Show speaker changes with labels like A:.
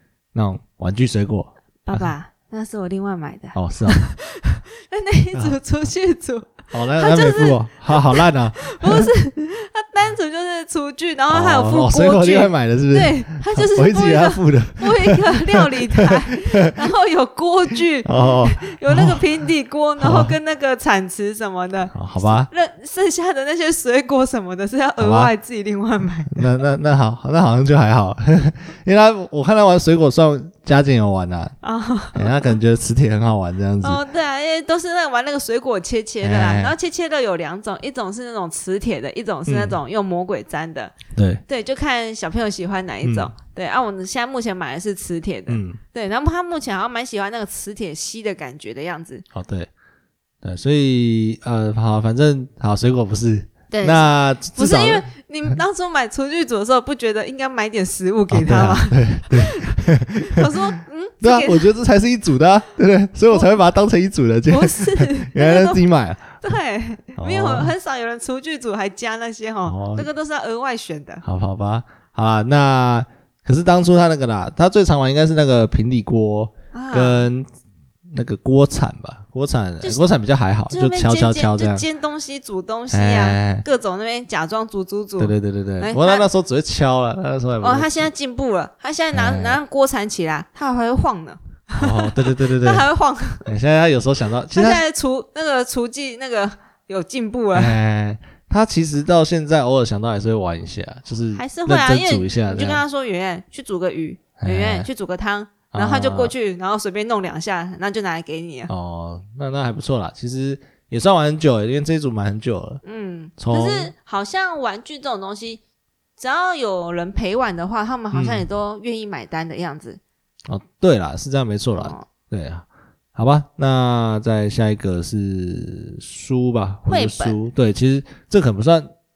A: 那种玩具水果
B: 爸爸，那是我另外买的，
A: 哦，是哦，
B: 那那
A: 啊
B: 一组厨具组，
A: 哦那那没附哦，好好烂啊，
B: 它单组就是厨具，然后还有
A: 哦，哦
B: 附
A: 水
B: 锅
A: 果
B: 具
A: 另，外买的是不是？
B: 对，它就 是
A: 我一直
B: 附
A: 以
B: 一
A: 为他
B: 个
A: 附的
B: 附一个 料理台，然后有锅具，
A: 哦，
B: 有那个平底锅，然后跟那个铲子什么的。
A: 哦好好吧，
B: 那剩下的那些水果什么的，是要额
A: 好吧
B: 外自己另外买
A: 那
B: 的。
A: 那那好，那好像就还好， 因为他我看他玩水果算家境有玩呐、啊，
B: 啊、
A: 哎他感觉磁铁很好玩这样子，
B: 哦，对啊，因为都是那个玩那个水果切切的啦。
A: 哎
B: 然后切切的有两种，一种是那种磁铁的，一种是那种用魔鬼粘的。
A: 对，
B: 对，就看小朋友喜欢哪一种。对啊，我们现在目前买的是磁铁的。
A: 嗯，
B: 对，然后他目前好像蛮喜欢那个磁铁吸的感觉的样子。
A: 哦对，对，所以呃，好，反正好，水果不是，
B: 对，
A: 那至
B: 不是
A: 少
B: 因为你们当初买厨具组的时候，不觉得应该买点食物给他 吗？
A: 啊对啊
B: 我说，嗯，
A: 对啊
B: 这，
A: 我觉得这才是一组的、啊，对不对？所以我才会把它当成一组的，结
B: 个
A: 果
B: 不是，
A: 原来是自己买啊。
B: 对，没有
A: 哦
B: 很少有人厨具组还加那些
A: 哦
B: 哈，这个都是要额外选 的。
A: 好好吧，好啦，那可是当初他那个啦，他最常玩应该是那个平底锅
B: 啊，
A: 跟那个锅铲吧，锅铲、
B: 就是
A: 锅铲比较还好，就
B: 就那边
A: 敲敲
B: 煎
A: 敲
B: 煎
A: 这
B: 就
A: 样。
B: 煎东西、煮东西啊，
A: 哎，
B: 各种那边假装煮煮煮
A: 对。对对对对，
B: 哎
A: 不过他
B: 他
A: 那时候只会敲了，他那时候也不
B: 哦，
A: 会。
B: 他现在进步了，他现在拿
A: 哎
B: 拿锅铲起来，他还会晃呢，
A: 哦，对对对对对
B: 他， 还会晃。他
A: 哎现在他有时候 想到，其
B: 现
A: 实他
B: 在厨那个厨技那个有进步了，
A: 哎，他其实到现在偶尔想到还是会玩一下，就是
B: 还是
A: 认
B: 会啊，因
A: 真
B: 为
A: 煮
B: 你
A: 一
B: 就
A: 下这
B: 跟
A: 样。
B: 他说圆圆去煮个鱼，
A: 哎啊
B: 圆圆去煮个汤，然后他就过去，然后随便弄两下，然后就拿来给你啊。
A: 哦，那那还不错啦，其实也算玩很久，因为这一组玩很久了。
B: 嗯，
A: 从
B: 可是好像玩具这种东西，只要有人陪玩的话，他们好
A: 嗯
B: 像也都愿意买单的样子。
A: 哦，对啦，是这样没错啦，
B: 哦
A: 对啊。好吧，那再下一个是书吧，或者
B: 绘
A: 是书。对，其实这可能不算，